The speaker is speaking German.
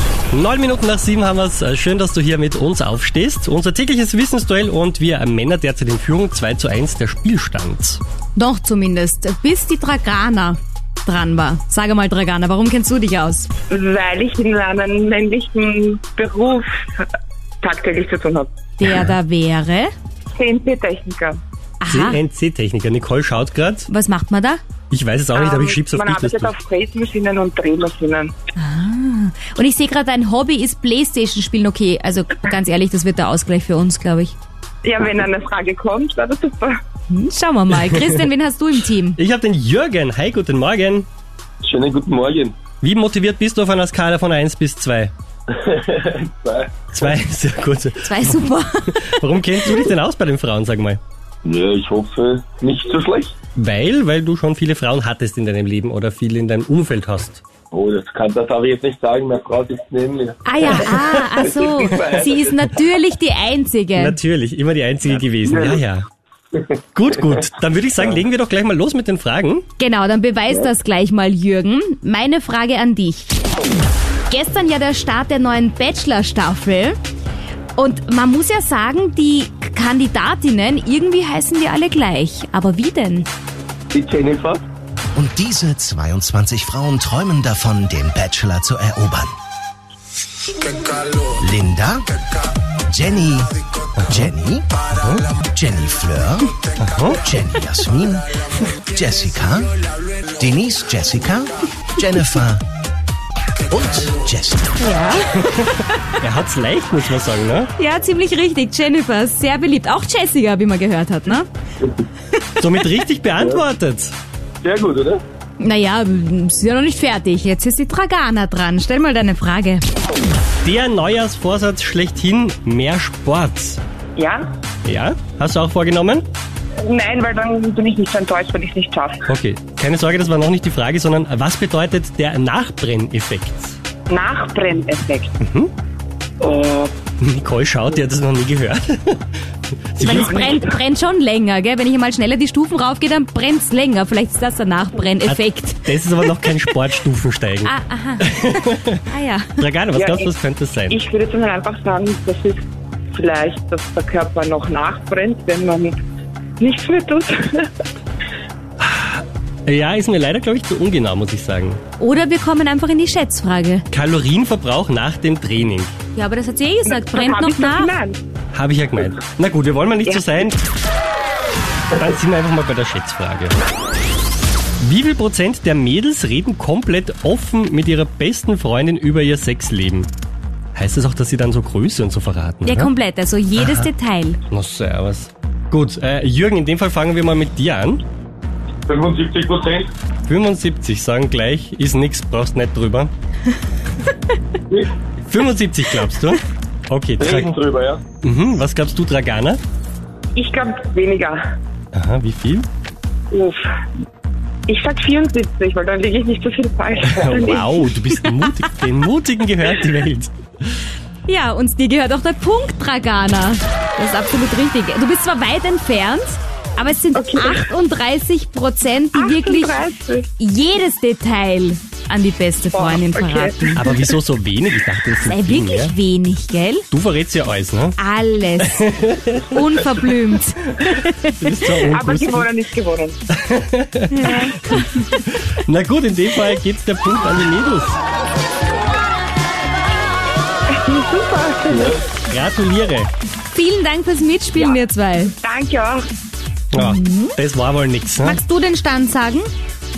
Neun Minuten nach sieben haben wir's. Schön, dass du hier mit uns aufstehst. Unser tägliches Wissensduell und wir Männer derzeit in Führung 2 zu 1 der Spielstand. Noch zumindest, bis die Dragana dran war. Sag mal, Dragana, warum kennst du dich aus? Weil ich in einem männlichen Beruf tagtäglich zu tun habe. Der da wäre. CNC-Techniker. Aha, CNC-Techniker. Nicole schaut grad. was macht man da? Ich weiß es auch nicht, aber ich schieb's auf Ähm, Man dich. dass du- arbeitet auf Fräsmaschinen und Drehmaschinen. Und ich sehe gerade, dein Hobby ist Playstation-Spielen. Okay, also ganz ehrlich, das wird der Ausgleich für uns, glaube ich. Ja, wenn eine Frage kommt, war das super. Hm, schauen wir mal. Christian, wen hast du im Team? Ich habe den Jürgen. Hi, guten Morgen. Schönen guten Morgen. Wie motiviert bist du auf einer Skala von 1 bis 2? Zwei. 2, sehr gut. Zwei super. Warum kennst du dich denn aus bei den Frauen, sag mal? Ja, ich hoffe, nicht so schlecht. Weil, weil du schon viele Frauen hattest in deinem Leben oder viele in deinem Umfeld hast. Oh, das kann, das darf ich jetzt nicht sagen, meine Frau sitzt neben mir. Ah ja, ah, ach so. Sie ist natürlich die Ähm. Einzige. Natürlich, immer die einzige gewesen. Ja, ja. Gut, gut. Dann würde ich sagen, legen wir doch gleich mal los mit den Fragen. Genau, dann beweis das gleich mal, Jürgen. Meine Frage an dich. Gestern ja der Start der neuen Bachelor-Staffel. Und man muss ja sagen, die Kandidatinnen, irgendwie heißen die alle gleich. Aber wie denn? Die Jennifer? Und diese 22 Frauen träumen davon, den Bachelor zu erobern. Linda, Jenny, Jenny, Jenny Fleur, Jenny Jasmin, Jessica, Denise Jessica, Jennifer und Jessica. Er hat's leicht, muss man sagen, ne? Ja, ziemlich richtig. Jennifer, sehr beliebt. Auch Jessica, wie man gehört hat, ne? Somit richtig beantwortet. Sehr gut, oder? Naja, ist ja noch nicht fertig. Jetzt ist die Dragana dran. Stell mal deine Frage. Der Neujahrsvorsatz schlechthin, mehr Sport. Ja? Ja? Hast du auch vorgenommen? Nein, weil dann bin ich nicht so enttäuscht, wenn ich es nicht schaffe. Okay. Keine Sorge, das war noch nicht die Frage, sondern was bedeutet der Nachbrenneffekt? Nachbrenneffekt. Oh, Nicole schaut, die hat das noch nie gehört. Sie Weil es will- brennt, brennt schon länger, gell? Wenn ich mal schneller die Stufen raufgehe, dann brennt's länger. Vielleicht ist das der Nachbrenneffekt. Das ist aber noch kein Sportstufensteigen. Ah, aha. ah ja. Dragana, was Ja, glaubst du, ich- was könnte es sein? ich würde jetzt mal einfach sagen, das ist vielleicht, dass der Körper noch nachbrennt, wenn man nichts mehr tut. ja, ist mir leider, glaube ich, zu ungenau, muss ich sagen. Oder wir kommen einfach in die Schätzfrage. Kalorienverbrauch nach dem Training. Ja, aber das hat sie eh gesagt. Brennt Hab ich noch doch nach. gemeint. Habe ich ja gemeint. Na gut, wir wollen mal nicht so sein. Dann sind wir einfach mal bei der Schätzfrage. Wie viel Prozent der Mädels reden komplett offen mit ihrer besten Freundin über ihr Sexleben? Heißt das auch, dass sie dann so Größe und so verraten? Ja, oder? komplett. Also jedes Detail. Na servus. Gut, äh, Jürgen, in dem Fall fangen wir mal mit dir an. 75 Prozent. 75 sagen gleich, ist nix, brauchst nicht drüber. 75 glaubst du? Okay, Reden Tra drüber, ja. mhm, was glaubst du, Dragana? Ich glaube weniger. Aha, wie viel? Uff. Ich sag 74, weil dann liege ich nicht so viel falsch. Oh, Wow, du bist mutig. Den Mutigen gehört die Welt. Ja, und dir gehört auch der Punkt, Dragana. Das ist absolut richtig. Du bist zwar weit entfernt, aber es sind 38 Prozent, die wirklich 38. jedes Detail an die beste Freundin okay. verraten. Aber wieso so wenig? Ich dachte, das sind Sei viel wirklich mehr. wenig, gell? Du verrätst ja alles, ne? Alles. Unverblümt. Du bist so Aber unlustig. gewonnen ist gewonnen. Na gut, in dem Fall geht's der Punkt an die Mädels. Gratuliere. Vielen Dank fürs Mitspielen, ihr zwei. Danke auch. Ja, Mhm. das war wohl nix, ne? Magst du den Stand sagen?